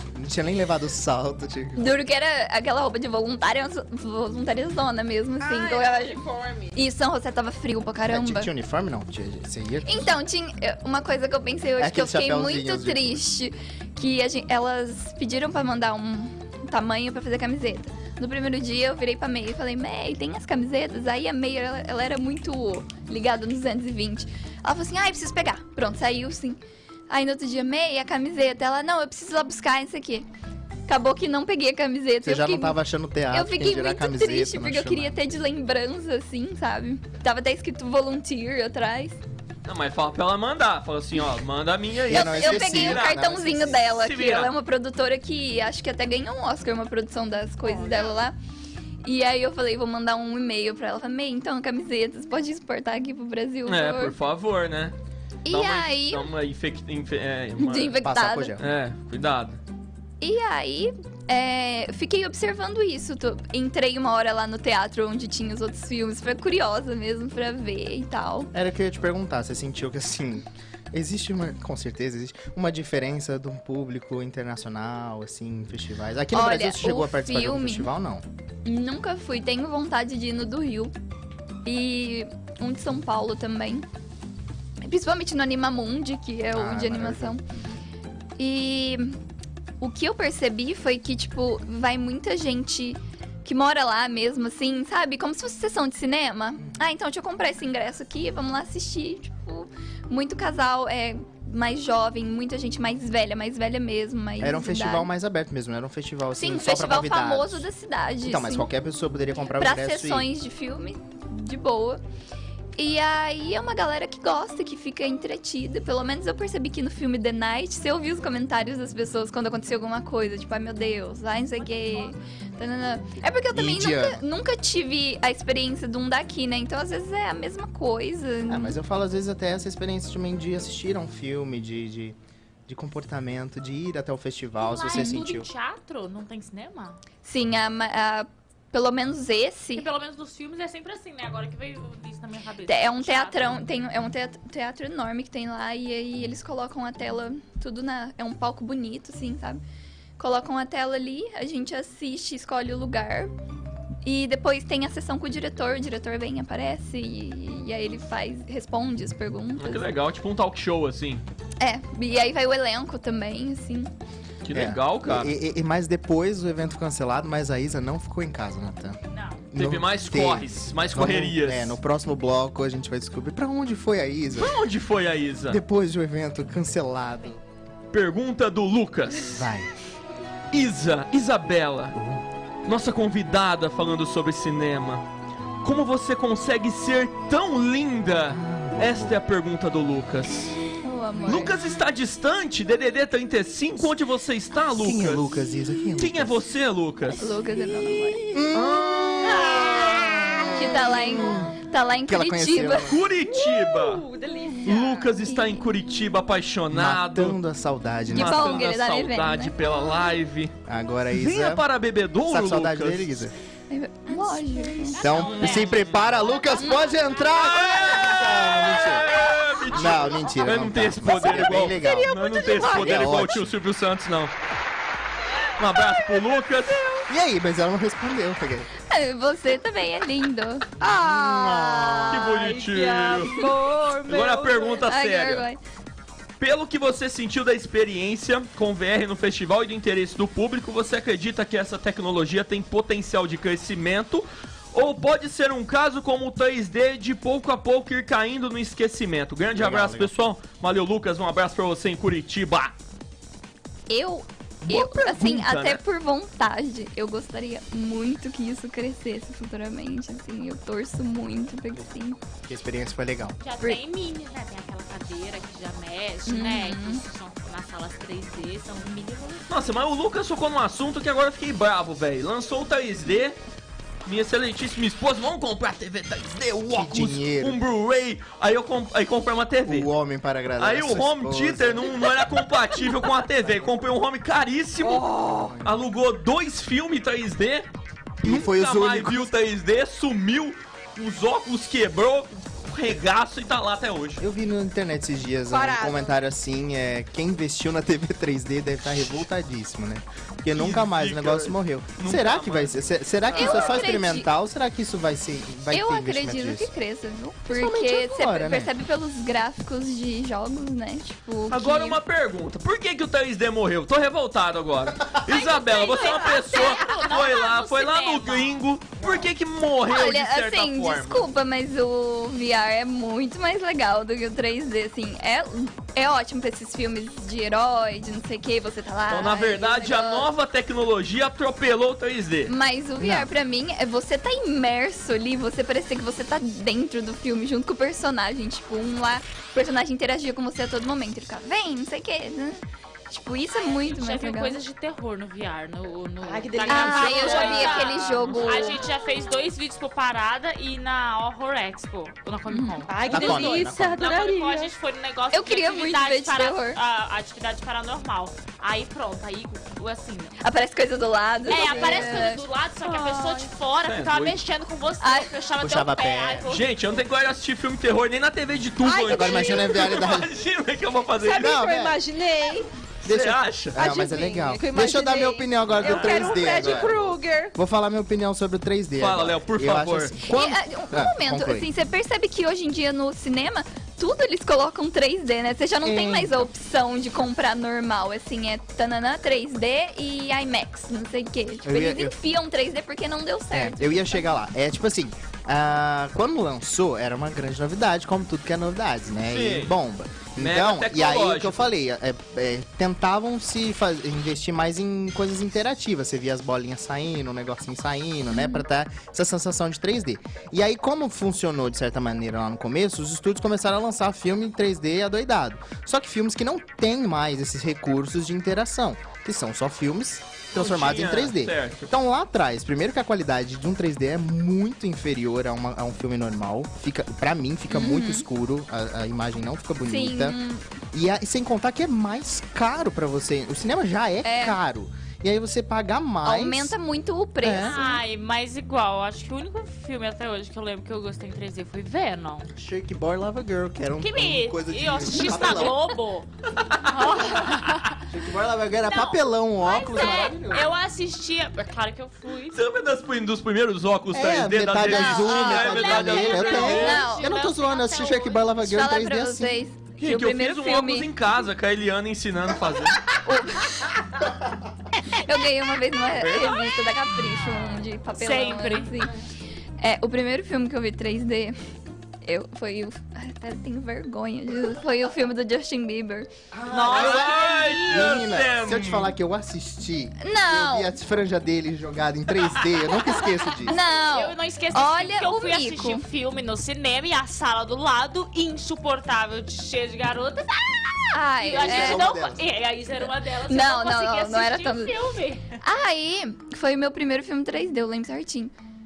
Não tinha nem levado o salto. É, Tinha... Duro que era aquela roupa de voluntária, voluntária zona mesmo, Ah, assim. é. então eu- uniforme. E São José tava frio pra É, caramba. tinha, tinha uniforme, não? Tinha, você ia... Então, tinha eh, uma coisa que eu pensei hoje É que eu aquele fiquei muito chapéuzinho de- triste. Que a gen- elas pediram pra mandar um tamanho pra fazer camiseta. No primeiro dia eu virei pra May e falei, May, tem as camisetas? Aí a May, ela, ela era muito ligada no 220. Ela falou assim, ai, preciso pegar. Pronto, saiu sim. Aí no outro dia, May, a camiseta. Ela, não, eu preciso ir lá buscar isso aqui. Acabou que não peguei a camiseta. Você eu já fiquei não tava achando teatro, eu fiquei quem dirá muito camiseta, triste, não porque eu achou queria ter de lembrança, assim, sabe? Tava até escrito volunteer atrás. Não, mas fala pra ela mandar. Fala assim, ó, manda a minha aí. Eu Eu, não eu esqueci, peguei o não, cartãozinho não, dela né? se aqui. vira. Ela é uma produtora que acho que até ganhou um Oscar, uma produção das coisas dela lá. E aí eu falei, vou mandar um e-mail pra ela. Falei, "Mei, então, camisetas, pode exportar aqui pro Brasil, por É, favor?" por favor, né? E Dá uma- aí, dá uma infec... infe- é, uma- de nada. Passar infectada. por gel. É, cuidado. E aí, é, eu fiquei observando isso. Tô- entrei uma hora lá no teatro onde tinha os outros filmes. Foi curiosa mesmo pra ver e tal. Era o que eu ia te perguntar, você sentiu que assim... Existe uma, com certeza, existe uma diferença de um público internacional, assim, em festivais. Aqui no Olha, Brasil você chegou o a participar de um filme- festival, não? Nunca fui, tenho vontade de ir no do Rio. E um de São Paulo também. Principalmente no Animamundi, que é o Ah, de animação. E o que eu percebi foi que, tipo, vai muita gente que mora lá mesmo, assim, sabe? Como se fosse sessão de cinema. Uhum. Ah, então deixa eu comprar esse ingresso aqui, vamos lá assistir. Tipo, muito casal é mais jovem, muita gente mais velha, mais velha mesmo. Mais Era um idade. festival mais aberto mesmo, não era um festival assim, Sim, só pra festival convidados. famoso da cidade. assim. Então, mas sim qualquer pessoa poderia comprar o para ingresso e ir. sessões de filme de boa. E aí é uma galera que gosta, que fica entretida. Pelo menos eu percebi que no filme The Night, você ouvia os comentários das pessoas quando acontecia alguma coisa, tipo, ai meu Deus, ai não sei o quê. tanana. É porque eu também Índia. nunca, nunca tive a experiência de um daqui, né? Então às vezes é a mesma coisa. Ah, mas eu falo às vezes até essa experiência também de assistir a um filme, de, de, de comportamento, de ir até o festival, se Lá você é sentiu. tudo em teatro? Não tem cinema? Sim, a ma- a- pelo menos E esse pelo menos nos filmes é sempre assim, né? Agora que veio isso na minha cabeça. é um Teatro. né? teatrão, tem, é um teatro, teatro enorme que tem lá e aí eles colocam a tela tudo na, é um palco bonito assim, sabe? Colocam a tela ali, a gente assiste, escolhe o lugar e depois tem a sessão com o diretor, o diretor vem, aparece e, e aí ele faz, responde as perguntas. Que legal, tipo um talk show, assim. É, e aí vai o elenco também, assim. Que É. legal, cara. E, e- e mais depois o evento cancelado, mas a Isa não ficou em casa, Natan. né? Não. Teve Não mais teve. corres, mais Vamos- correrias. É, no próximo bloco a gente vai descobrir pra onde foi a Isa Pra onde foi a Isa? depois do evento cancelado. Pergunta do Lucas. Vai. Isa, Isabela, nossa convidada falando sobre cinema. Como você consegue ser tão linda? Esta é a pergunta do Lucas. O Oh, amor. Lucas está distante, DDD 35, onde você está, Lucas? Quem é Lucas, Isa? Quem é, Quem é Lucas? você, Lucas? Lucas é meu namorado. Ah! Que tá lá em, tá lá em Que ela Curitiba. conheceu. Curitiba! Uh, delícia. Lucas está em Curitiba apaixonado, Matando a saudade, Que né? bom que matando ele a tá me vendo, né? saudade pela live. Agora a Venha Isa. para bebedouro, Lucas. é. é. Sabe saudade dele, Isa? Lógico. Então, né? se prepara, Lucas, pode entrar! É, Não, mentira. mentira. Não, mentira. Eu não tenho esse tá. poder Seria igual. bem legal. Eu não tenho esse poder É igual o ótimo. tio Silvio Santos, não. Um abraço pro Lucas. E aí, mas ela não respondeu, peguei. Ah, Você também é lindo. Que bonitinho. amor, meu Agora a pergunta Ai, que séria. vergonha. Pelo que você sentiu da experiência com VR no festival e do interesse do público, você acredita que essa tecnologia tem potencial de crescimento? Ou pode ser um caso como o 3D de pouco a pouco ir caindo no esquecimento? Grande Legal, abraço, legal. pessoal. Valeu, Lucas. Um abraço pra você em Curitiba. Eu, Boa eu assim, pergunta, até né? por vontade, eu gostaria muito que isso crescesse futuramente, assim, eu torço muito pra que sim. Que a experiência foi legal. Já Pre- tem mini, né? Tem aquela cadeira que já mexe, né? Uhum. Que são nas salas 3D, são um mini evoluções. Nossa, mas o Lucas focou num assunto que agora eu fiquei bravo, velho. Lançou o 3D. Minha excelentíssima esposa, vamos comprar TV 3D, o óculos, dinheiro. um Blu-ray. Aí eu comp aí comprei uma TV. O homem para agradar. Aí a o sua home esposa. theater não, não era compatível com a TV. Comprei um home caríssimo, alugou dois filmes 3D. E foi os nunca mais viu únicos. 3D, sumiu, os óculos quebrou, regaço e tá lá até hoje. Eu vi na internet esses dias um Parado. comentário assim, é, quem investiu na TV 3D deve estar revoltadíssimo, né? Porque nunca mais o zica, velho. negócio morreu. Nunca será que vai mais. ser? se- Será que Eu isso é só acredito- experimental ou será que isso vai ser vai eu ter acredito investimento que disso? cresça, viu? Porque Principalmente você agora, né? percebe pelos gráficos de jogos, né? Tipo, Agora que- uma pergunta. Por que, que o 3D morreu? Tô revoltado agora. Isabela, você é uma pessoa que não foi tá lá, no foi lá no cinema. gringo. Por que que morreu Olha, de certa assim, forma? desculpa, mas o VR é muito mais legal do que o 3D, assim. É, é ótimo pra esses filmes de herói, de não sei o que, você tá lá. Então, na ai, verdade, a negócio. nova tecnologia atropelou o 3D. Mas o VR Não. pra mim é você tá imerso ali, você parecer que você tá dentro do filme junto com o personagem. Tipo, um lá, o personagem interagia com você a todo momento. Ele ficava, vem, não sei o quê. né? Tipo, isso é muito Já mais viu legal. coisas de terror no VR, no... no Ai, que na delícia. Galáxia Ah, eu já vi Horror. aquele jogo. A gente já fez dois vídeos pro Parada e na Horror Expo, ou na Comic Uhum. Con. Ai, que Na Comic, na delícia, Comic. Na Comic Con a adoraria. gente foi no negócio Eu queria muito atividade ver de para- terror. a- atividade paranormal. Aí pronto, aí o- assim. Aparece coisa do lado. né? É, você- aparece coisa do lado, só que a pessoa de fora Cê é ficava doido. mexendo com você, Ai. fechava Puxava teu pé. pé. Ai, foi Gente, eu não tenho coragem de assistir filme de terror nem na TV de tubo. Ai, que ainda. Agora imagina a realidade. Imagina é que eu vou fazer Sabe isso. o Não, que eu né? imaginei? Você acha? Ah, mas é Adivinha, legal. que eu Deixa eu dar minha imaginei. opinião agora Eu do quero 3D. um Fred agora. Krueger. Vou falar minha opinião sobre o 3D. Fala, agora. Léo, por Eu acho favor. assim, E, quando- ah, um Ah, momento, conclui. assim, você percebe que hoje em dia no cinema, tudo eles colocam 3D, né? Você já não tem Sim. mais a opção de comprar normal, assim, é tananã 3D e IMAX, não sei o quê. Tipo, Eu ia- eles eu- enfiam 3D porque não deu É, certo. eu ia chegar lá. É tipo assim, ah, quando lançou, era uma grande novidade, como tudo que é novidade, né? E Sim. bomba. Mega Então, e aí o que tecnológico. eu falei, é- é, tentavam se faz- investir mais em coisas interativas. Você via as bolinhas saindo, o negocinho saindo, né? Pra dar essa sensação de 3D. E aí, como funcionou de certa maneira lá no começo, os estúdios começaram a lançar filme em 3D adoidado. Só que filmes que não têm mais esses recursos de interação, que são só filmes transformados tinha, em 3D. certo. Então lá atrás, primeiro que a qualidade de um 3D é muito inferior a, uma- a um filme normal. Fica, para mim, fica Uhum. muito escuro, a, a imagem não fica bonita. Sim, E, a- e sem contar que é mais caro pra você. O cinema já é, É. caro. E aí você pagar mais. aumenta muito o preço. Ai, mas igual, acho que o único filme até hoje que eu lembro que eu gostei em 3D foi Venom. Shake Boy Lava Girl, que era um, Que me... um coisa de E eu assisti isso na papelão. Globo. Shake Boy Lava Girl era Não, papelão, um óculos maravilhoso. É, eu assistia... É claro que eu fui. Você lembra das prim- dos primeiros óculos É, 3D da metade Disney? azul, É, metade não, vermelha. Eu não, tenho. não, eu não tô não, zoando, eu não, assisti até Shake Boy Lava Girl em Falar 3D pra assim. vocês que o Gente, eu fiz primeiro um filme óculos em casa com a Eliana ensinando a fazer. eu ganhei uma vez numa revista da Capricho, um de papelão. Sempre. assim. É, o primeiro filme que eu vi 3D eu, foi o... Ai, até tenho vergonha disso. Foi o filme do Justin Bieber. Ai, Menina, Justin! se eu te falar que eu assisti, Não. eu vi assim. a franja dele jogada em 3D, eu nunca esqueço disso. Não! Eu não esqueço Olha que eu o fui mico. assistir um filme no cinema e a sala do lado, insuportável, de- cheia de garotas. Ai, E a gente é. era uma não. delas. E a Isa era uma delas. Não, eu não, conseguia não, não era assistir o filme. Aí, foi o meu primeiro filme 3D, eu lembro certinho.